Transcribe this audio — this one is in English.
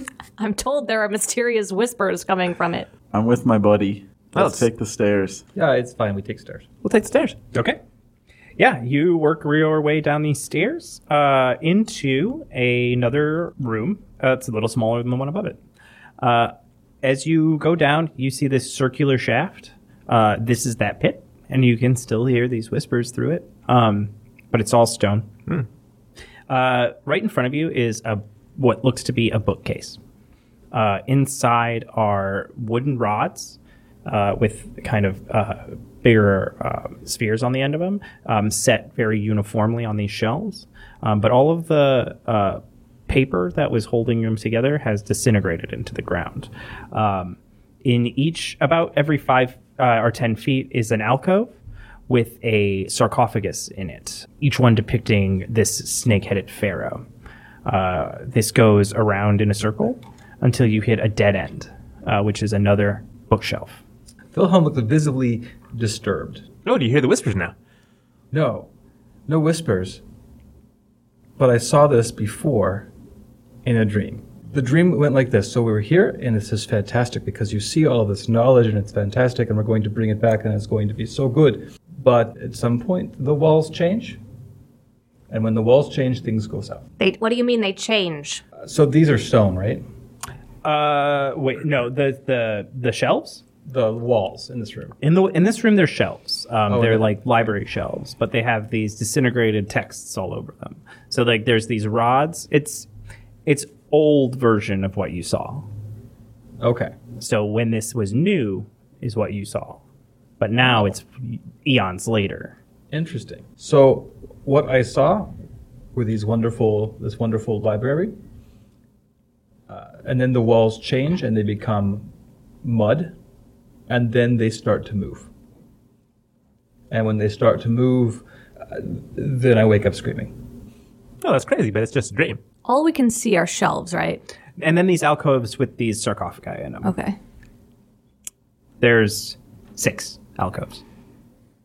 I'm told there are mysterious whispers coming from it. I'm with my buddy. Well, Let's it's- take the stairs. Yeah, it's fine. We take stairs. We'll take the stairs. Okay. Yeah, you work your way down these stairs uh, into another room. Uh, it's a little smaller than the one above it. Uh, as you go down, you see this circular shaft. Uh, this is that pit, and you can still hear these whispers through it. Um, but it's all stone. Uh, right in front of you is a what looks to be a bookcase. Uh, inside are wooden rods uh, with kind of uh, bigger uh, spheres on the end of them, um, set very uniformly on these shelves. Um, but all of the uh, paper that was holding them together has disintegrated into the ground. Um, in each, about every five uh, or ten feet, is an alcove with a sarcophagus in it, each one depicting this snake headed pharaoh. Uh, this goes around in a circle until you hit a dead end, uh, which is another bookshelf. Wilhelm looked visibly disturbed. Oh, do you hear the whispers now? No, no whispers. But I saw this before in a dream. The dream went like this. So we were here, and this is fantastic because you see all this knowledge, and it's fantastic, and we're going to bring it back, and it's going to be so good. But at some point, the walls change. And when the walls change, things go south. They what do you mean they change? So these are stone, right? Uh, wait, no, the the the shelves The walls in this room. in the in this room they're shelves. Um, Oh, they're yeah. like library shelves, but they have these disintegrated texts all over them. So like, there's these rods. It's it's old version of what you saw. Okay. So when this was new is what you saw, but now it's eons later. Interesting. So what I saw were these wonderful, this wonderful library, uh, and then the walls change and they become mud, and then they start to move. And when they start to move, uh, then I wake up screaming. Oh, that's crazy, but it's just a dream. All we can see are shelves, right? And then these alcoves with these sarcophagi in them. Okay. There's six alcoves.